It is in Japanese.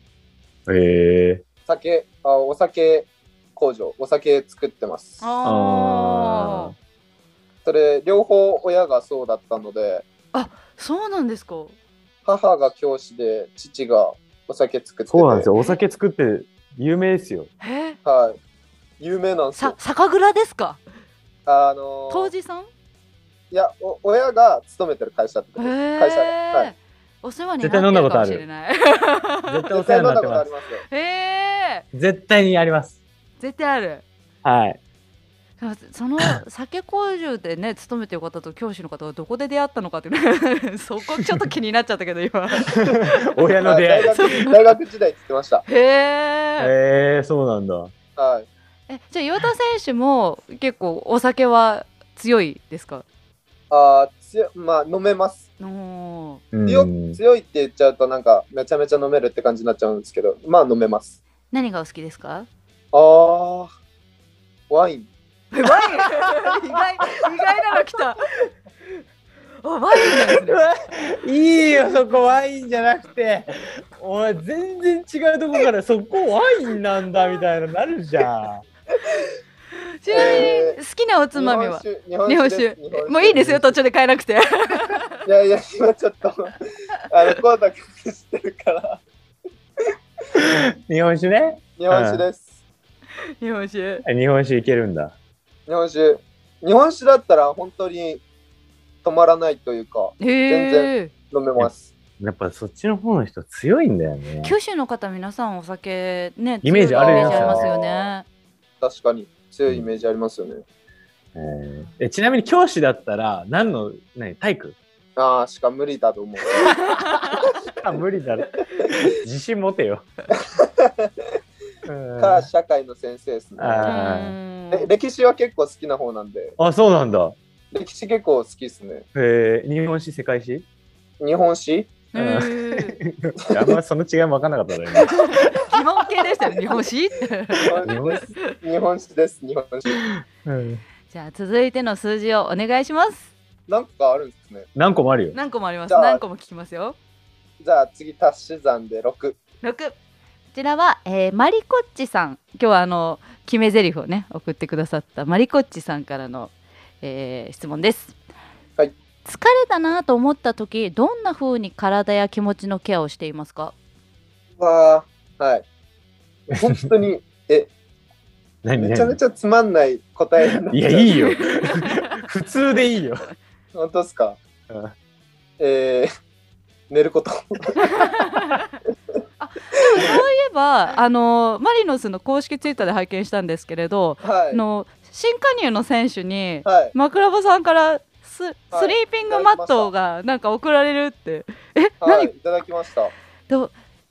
へえ酒あ、お酒工場、お酒作ってます。あーそれ、両方親がそうだったので、そうなんですか母が教師で、父がお酒作ってて、そうなんですよ。お酒作って有名ですよ。えはい。有名なんですさよ。酒蔵ですかあのー当時さんいやお、親が勤めてる会社ってことですえ会社はいお世話になってるかもしれない絶対お絶世話に対飲んなっだてことあまりす。ますえよ。え絶対にあります。絶対あるはい。そうその酒工場でね勤めてる方と教師の方はどこで出会ったのかってねそこちょっと気になっちゃったけど今親の出会いあ。大学大学時代って言ってました。へえへえそうなんだ。はい。えじゃあ岩田選手も結構お酒は強いですかあーつよまあ飲めますおーうん強強いって言っちゃうとなんかめちゃめちゃ飲めるって感じになっちゃうんですけどまあ飲めます何がお好きですかあーワインワイン意外意外なの 来たあワインなんですねいいよそこワインじゃなくてお前全然違うとこからそこワインなんだみたいななるじゃんちなみに好きなおつまみは日本日本酒酒日本酒もういいですよ途中で変えなくていやいや今ちょっとあのコータ隠してるから日本酒ね日本酒です、 日本酒日本酒いけるんだ日本酒日本酒だったら本当に止まらないというかへえ飲めますやっぱそっちの方の人強いんだよね九州の方皆さんお酒ねイメージある強いイよねメージありますよね確かに強いイメージありますよね、えーえちなみに教師だったら何の何体育ああしか無理だ と思うあ無理だろ自信持てようんか社会の先生ですねうあれん歴史は結構好きな方なんで、あそうなんだ歴史結構好きですね。えー、日本史世界史 日本史ううんんいやあんまその違いも分かんなかったね今疑問系でしたよ日本日史 本史 日本史です、日本史。うんじゃあ続いての数字をお願いします何個かあるんですね。何個もあるよ。何個もありますじゃあ何個も聞きますよじゃあ次、足し算で6。 6こちらは、えーマリコッチさん今日はあの決め台詞をね送ってくださったマリコッチさんからの、えー質問です、はい疲れたなと思った時どんな風に体や気持ちのケアをしていますかわあ、はい。本当 に、え、何めちゃめ何ちゃつまんない答えになっいちや、ゃうい いよ。普通でいいよ。本当ですかうんえー、寝ること。そういえばあのマリノスの公式ツイッターで拝見したんですけれど、はあい。の新加入の選手にはい。枕場さんからススリーピングマットがなんか送られるってえは何い、いただきました。どう